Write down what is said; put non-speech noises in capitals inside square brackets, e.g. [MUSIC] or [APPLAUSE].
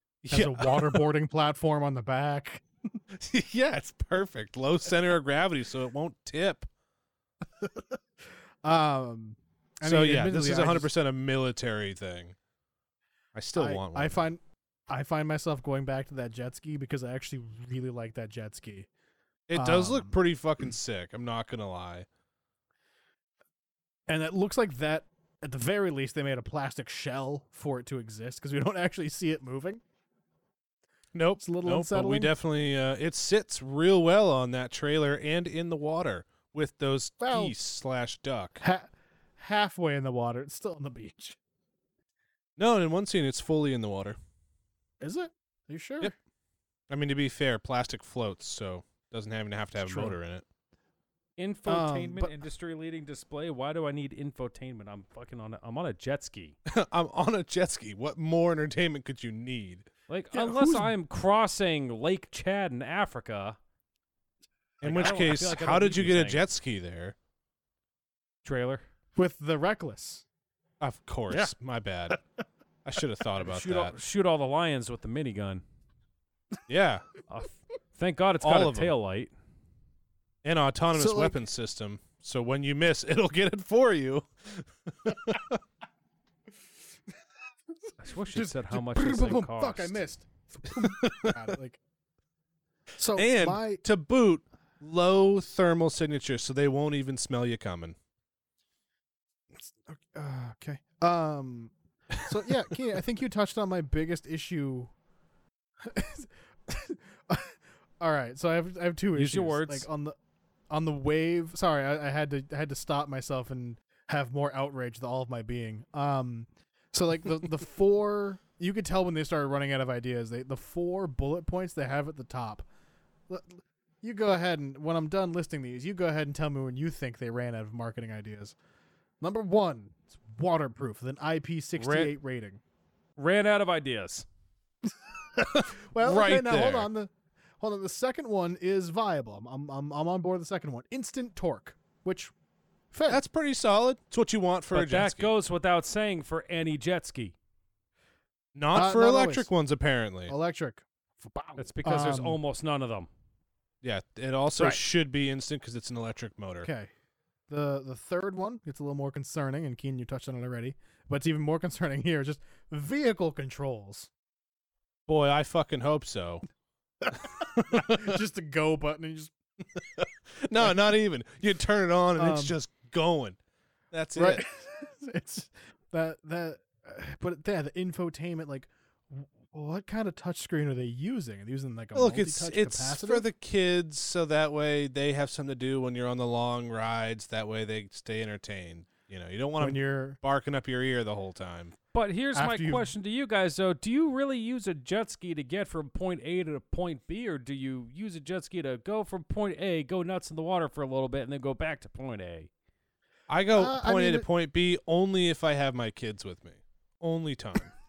[LAUGHS] has a waterboarding platform on the back. [LAUGHS] yeah, it's perfect. Low center of gravity, so it won't tip. Um, I so mean, yeah, this admittedly, is I just- 100% a military thing. I still I, want one. I find I find myself going back to that jet ski because I actually really like that jet ski. it does look um, pretty [CLEARS THROAT] fucking sick. I'm not gonna lie. And it looks like that at the very least they made a plastic shell for it to exist because we don't actually see it moving. Nope, It's a little nope. But we unsettling. definitely uh, it sits real well on that trailer and in the water with those Well- geese slash duck. Ha- halfway in the water, it's still on the beach. No, in one scene it's fully in the water. Is it? Are you sure? Yep. I mean, to be fair, plastic floats, so doesn't even have to have It's a true. motor in it. [LAUGHS] Um, Infotainment but- industry leading display. Why do I need infotainment? I'm fucking on. A, I'm on a jet ski. I'm on a jet ski. What more entertainment could you need? Like Yeah, unless who's- I'm crossing Lake Chad in Africa. In Like, I which don't- I feel case, like I how don't did need you get a anything. jet ski there? Trailer. With the reckless. Of course, my [LAUGHS] bad. I should have thought about shoot that. all, shoot all the lions with the minigun. Yeah, Uh, thank God it's All got a of 'em. tail light. an autonomous So, like- weapon system. So when you miss, [LAUGHS] it'll get it for you. I wish it Just- said how just much boom, this boom, thing boom, [LAUGHS] cost. Fuck, I missed. Got it, like- so and my to boot, low thermal signature, so they won't even smell you coming. Uh, okay. Um. So yeah, [LAUGHS] Keenan, I think you touched on my biggest issue. [LAUGHS] All right, so I have I have two Use issues. your words. Like on the on the wave. Sorry, I, I had to I had to stop myself and have more outrage than all of my being. Um. So like the the four you could tell when they started running out of ideas. They the four bullet points they have at the top. L- You go ahead and when I'm done listing these, you go ahead and tell me when you think they ran out of marketing ideas. Number one, it's waterproof with an IP68 rating. Ran out of ideas. Well, okay, Right now hold there. on. The hold on. The second one is viable. I'm I'm I'm, I'm on board with the second one. Instant torque, which fair. That's pretty solid. It's what you want for a but jet that ski. goes without saying for any jet ski. not Uh, for not electric always. ones, apparently. electric. That's because there's Um, almost none of them. Yeah, it also Right. should be instant because it's an electric motor. Okay. The the third one gets a little more concerning, and Keen, you touched on it already. But it's even more [LAUGHS] concerning here. Just vehicle controls. [LAUGHS] Boy, I fucking hope [LAUGHS] so. just the go button, and you just No, not even. You turn it on and it's Um, just going. That's right. [LAUGHS] it. it's that that, [SIGHS] but yeah, the infotainment. Like, w- what kind of touchscreen are they using? Are they using like a Look, it's multi-touch it's capacitor? for the kids, so that way they have something to do when you're on the long rides. That way they stay entertained. You know, you don't want when them you're barking up your ear the whole time. But here's my After you- question to you guys though. Do you really use a jet ski to get from point A to point B or do you use a jet ski to go from point A, go nuts in the water for a little bit and then go back to point A? I go Uh, I point mean, A to it- point B only if I have my kids with me. Only [LAUGHS] time.